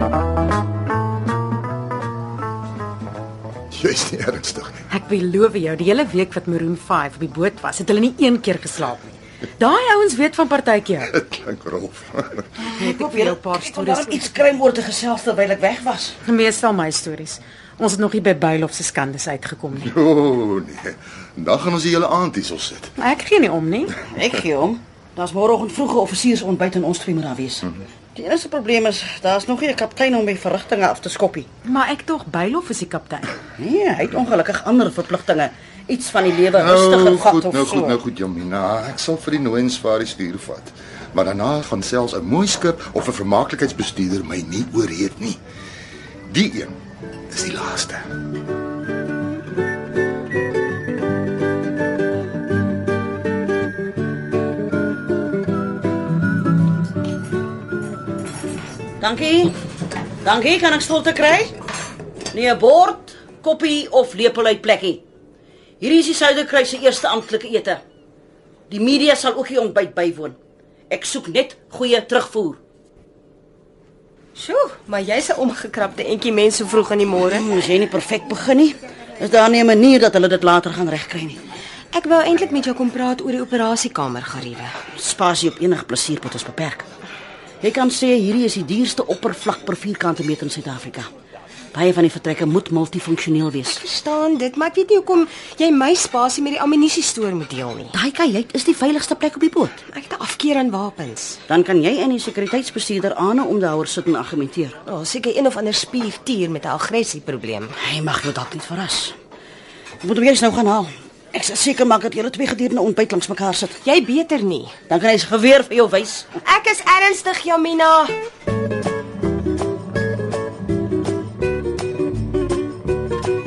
Jy's nie ernstig nie. Ek beloof jou, die hele week wat Maroon 5 op die boot was, het hulle nie een keer geslaap nie. Daai ouens weet van partytjie. Dit klink rof. Ek hoop jy het 'n paar stories. iets kry oor te gesels terwyl ek weg was. Meestal my stories. Ons het nog nie by Bylof se skandes uitgekom nie. O oh, nee. Dan gaan ons die hele aand hierso sit. Ek gee nie om nie. Ek gee hom. Daar's môreoggend vroeg 'n offisiersontbyt in ons twee moet daar wees. Die enigste probleem is daar's nog nie 'n kaptein om my verrigtinge af te skoppie. Maar ek tog Bylof is die kaptein. Nee, hy het ongelukkig ander verpligtinge. Iets van die lewe Nou rustige gat goed, of nou so. goed, nou goed, Jamina. Ek sal vir die nooiens vir die stuur vat. Maar daarna gaan selfs 'n mooi skip of 'n vermaaklikheidsbestuurder my nie oorreed nie. Die een is die laaste. Dankie. Dankie, kan ek stilte kry? Nee, 'n bord, koppie of lepel uit plekkie. Hierdie is die Suiderkruis se eerste amptelike ete. Die media sal ook die ontbyt bywoon. Ek soek net goeie terugvoer. Sjoe, maar jy's 'n omgekrapte entjie mense vroeg in die môre. Moes jy nie perfek begin nie. Is daar nie 'n manier dat hulle dit later gaan regkry nie. Ek wou eintlik met jou kom praat oor die operasiekamer geriewe. Spasie op enige plesierpot is beperk. Jy kan sê hierdie is die duurste oppervlak per vierkante meter in Suid-Afrika. Baie van die vertrekke moet multifunksioneel wees. Verstaan dit, maar ek weet nie hoekom jy my spasie met die ammunisie stoor moet deel nie. Daai kajuit is die veiligste plek op die boot. Ek het 'n afkeer aan wapens. Dan kan jy en die sekuriteitsbestuurder aan om daaroor sit en argumenteer. Ja, oh, seker een of ander spiertier met 'n aggressieprobleem. Hy mag jou dalk net verras. Ek moet hom jous nou gaan haal. Ek sal seker maak dat julle twee gedurende ontbyt langs mekaar sit. Jy beter nie. Dan kan hy se geweer vir jou wys. Ek is ernstig, Jamina.